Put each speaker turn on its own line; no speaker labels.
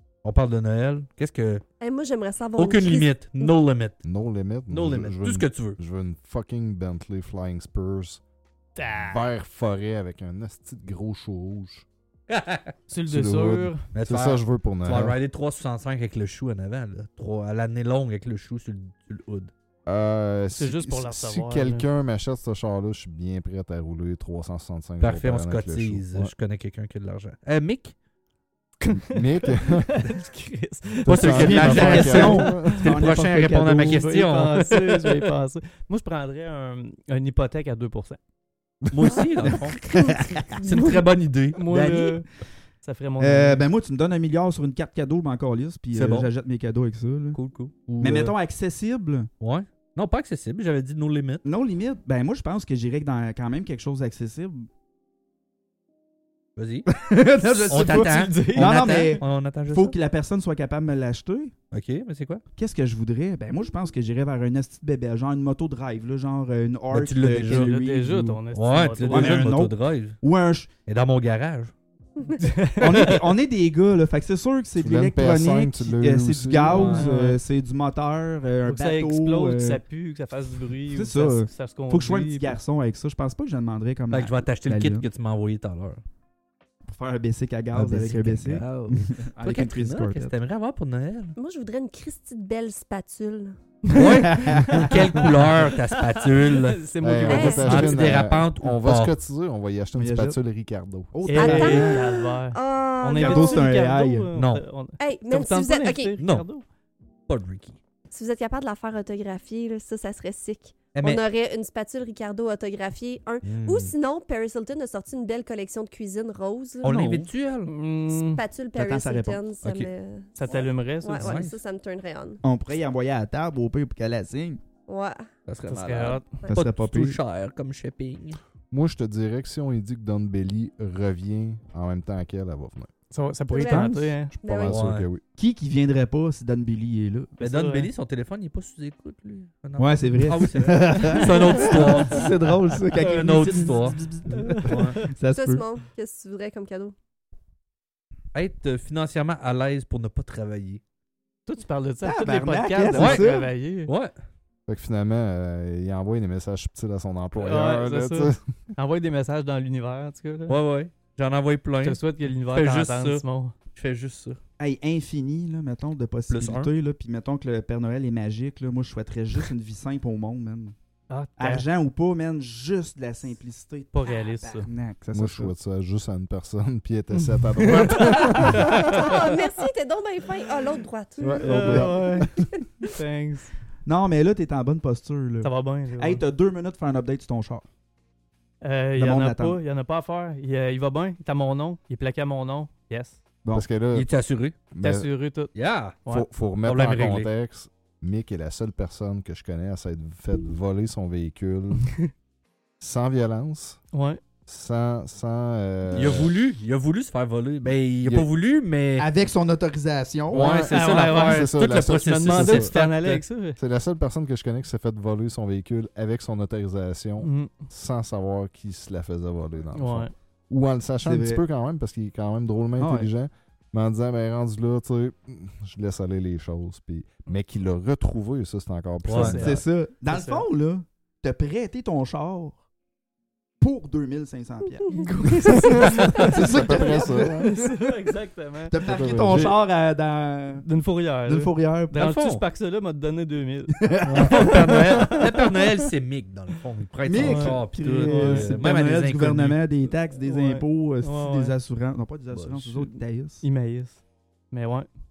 On parle de Noël. Qu'est-ce que.
Hey, moi, j'aimerais savoir.
Aucune limite. No limit.
No limit.
No
Je-
limit.
je veux
Tout ce
une-
que tu veux.
Je veux une fucking Bentley Flying Spurs
Ah.
vert forêt avec un asti de gros chou rouge.
Sur le
Sur le
dessus.
Mais
C'est ça que je veux pour
Tu vas
Noël.
rider 365 avec le chou en avant, là. Trois- à l'année longue avec le chou sur le, sur le hood.
Euh,
C'est
si-
juste pour la
si-
recevoir,
Si quelqu'un m'achète ce char-là, je suis bien prêt à rouler 365
Parfait, on
jours
se
par an avec le
cotise.
chou. Ouais.
Je connais quelqu'un qui a de l'argent. Euh, Mick,
Mais t'es-
Chris.
Pas
t'as
celui qui a de l'argent.
envie d'en faire
question.
un, hein?
t'es le prochain à répondre à ma question.
Je vais y penser, je vais y penser. Moi, je prendrais un, une hypothèque à 2%.
Moi aussi, dans le fond. C'est une très bonne idée.
Moi,
Danny?
là, ça ferait mon.
Euh, ben moi, tu me donnes un milliard sur une carte cadeau, je m'en calisse, puis
C'est
euh,
bon.
j'achète mes cadeaux avec ça. là.
Cool, cool. Ou,
Mais
euh,
mettons accessible,
Ouais. Non, pas accessible. J'avais dit no limit.
non limite, ben moi je pense que j'irais que dans quand même quelque chose d'accessible.
Vas-y.
Non, je
On
sais pas.
t'attend.
Non,
On
non,
attend.
mais-
On attend juste
Faut
ça.
que la personne soit capable de me l'acheter.
Ok, mais c'est quoi?
Qu'est-ce que je voudrais? Ben moi je pense que j'irais vers un esti de bébé, genre une moto drive, là, genre euh, une Arc.
Ben, tu l'as
de
déjà.
Tu l'as
Hillary
déjà,
ou-
ton estime.
Ouais, tu l'as
Ouais,
déjà
mais
le
un
moto
autre.
drive.
Ou un... ch-
Et dans mon garage.
on, est des, on est des gars, là, fait que c'est sûr que c'est
Tu
de
l'as une PS5,
l'électronique,
tu l'as
euh,
eu
c'est
aussi.
du gaz,
Ouais.
euh, c'est du moteur, euh, un
Faut que ça
bateau,
explose, que
euh,
ça pue, que ça fasse du bruit.
c'est
ou
ça.
que se- ça se
Faut que je sois un
conduit,
petit
puis-
garçon avec ça. Je pense pas que je demanderais comme
Fait que je vais t'acheter le
la
kit
lune.
que tu m'as envoyé tout à l'heure.
pour faire un basic à gaz avec un
BC.
basic.
Toi,
Avec une crise
Katrina, qu'est-ce que t'aimerais avoir pour Noël?
Moi, je voudrais une Christie de belle spatule.
Ouais. Quelle couleur ta spatule?
C'est moi qui
Hey,
vais
on va
Ouais.
s'acheter une- euh,
Antidérapante ou
On va
pas?
se cotiser, on va y acheter
On
une
y achète.
spatule Ricardo.
Oh,
Eh,
Attends.
calvaire.
Ah,
On
non.
invite-
invite
c'est un
Ricardo,
AI.
euh, on-
Non.
on-
Hey,
Ça
même
vous
si
tente
vous
pas
êtes.
d'inviter
ok,
Non.
Ricardo?
Pas de Ricky.
si vous êtes capable de la faire autographier, là, ça, ça serait sick.
Eh,
On aurait une spatule Ricardo autographiée, un.
Hmm.
Ou sinon, Paris Hilton a sorti une belle collection de cuisine rose. là.
On
Non.
l'invite-tu, elle?
Hmm,
Spatule
J'attends
Paris
sa
Hilton, ça
Ok.
me.
Ça t'allumerait, ça?
Ouais,
tu
ouais,
sais?
ça, ça me turnerait on.
On pourrait y envoyer à la table au pire pour qu'elle la signe.
Ouais.
Ça serait
Ça serait
malade.
hot.
Ça serait pas
du tout
pire.
cher comme shipping.
Moi, je te dirais que si on lui dit que Don Belly revient en même temps qu'elle, elle va venir.
Ça, ça pourrait
Tu
être tenté, hein?
Je suis
Ben
pas mal
oui.
sûr
Ouais.
que oui.
Qui qui viendrait pas si Don Billy est là?
Mais
C'est ça,
Don
ouais.
Belly, son téléphone, il est pas sous écoute, lui. Ah, Ben, non.
Ouais, c'est vrai.
Ah oui, c'est vrai. C'est une autre histoire.
c'est drôle ça. Quand
C'est
il
une autre histoire. Ouais.
Ça se
Toi,
peut.
Simon, qu'est-ce que tu voudrais comme cadeau?
Être euh, financièrement à l'aise pour ne pas travailler.
Toi, tu parles de ça à tous les
Tabarnak,
podcasts
hein,
avant
c'est
de
ça?
travailler.
Ouais.
Fait que finalement, euh, il envoie des messages subtils à son
Ouais,
employeur.
c'est
là,
ça.
tu sais.
Envoie des messages dans l'univers, en tout cas. là.
Ouais, ouais. J'en envoie plein.
Je te souhaite que l'univers
Fais juste
t'entende,
ça.
Simon.
Je fais juste ça.
Hey, infini, là, mettons, de possibilités, là, puis mettons que le Père Noël est magique, là, moi, je souhaiterais juste une vie simple au monde, man.
Ah, t'as-
Argent ou pas, man, juste de la simplicité.
pas réaliste, ça.
Tabarnak, ça,
Moi, je
ça, ça.
souhaite ça juste à une personne, puis elle était sept à droite.
Oh,
Ah, merci, t'es donc bien fin. Ah, l'autre droite.
Ouais, l'autre
Euh, ouais. Thanks.
Non, mais là, t'es en bonne posture, là.
Ça va bien. ça va
Hey,
bien.
t'as deux minutes pour faire un update sur ton char.
Euh,
le
Il y en
monde
a
l'attend.
pas. Il y en a pas à faire. Il, euh, il va bien. Il est à mon nom. Il est plaqué à mon nom. Yes.
droite. Parce que là,
Il est assuré.
T'as
ben,
assuré tout.
Yeah!
Ouais.
faut, faut remettre
Problème
en
réglé.
contexte. Mick est la seule personne que je connais à s'être fait voler son véhicule sans violence,
Ouais.
sans. sans euh,
Il a voulu, il a voulu se faire voler. Ben, il a
il a-
pas voulu, mais.
Avec son autorisation.
Ouais, c'est
Ah,
ça
ouais,
l'affaire.
ouais,
c'est ça,
Tout
la
le
seule-
processus.
Je me
c'est
demandais
ça.
si tu t'en allais avec ça.
C'est la seule personne que je connais qui s'est fait voler son véhicule avec son autorisation
Mm.
sans savoir qui se la faisait voler dans le fond.
Ouais.
Ou en le sachant un
C'est
petit
vrai.
peu quand même, parce qu'il est quand même drôlement
Ah ouais.
intelligent, mais en disant, ben rendu là, tu sais, je laisse aller les choses. Puis... Mais qu'il l'a retrouvé, ça, c'est encore plus
Ouais,
formidable.
C'est ça. Dans le
C'est
fond, là, t'as prêté ton char pour 2500 pièces.
C'est ça, à peu près ça. hein.
C'est ça, exactement.
T'as parqué ton
J'ai-
char à- dans
D'une fourrière.
une
là.
fourrière.
Dans le
Dans le
fond,
fond.
ce parc-là m'a donné 2000.
le Père Noël, le Père Noël, c'est Mick, dans le fond. Il prête
Mick,
son corps, pis
Puis,
tout.
euh,
euh,
c'est le
même à
Père
des
Noël du
inconnus.
gouvernement, des taxes, des
Ouais.
impôts, euh, c'est-tu
Ouais,
des
ouais.
assurances. Non, pas des assurances,
Bah, je-
les autres, ils taillissent.
Il maïs. Mais ouais.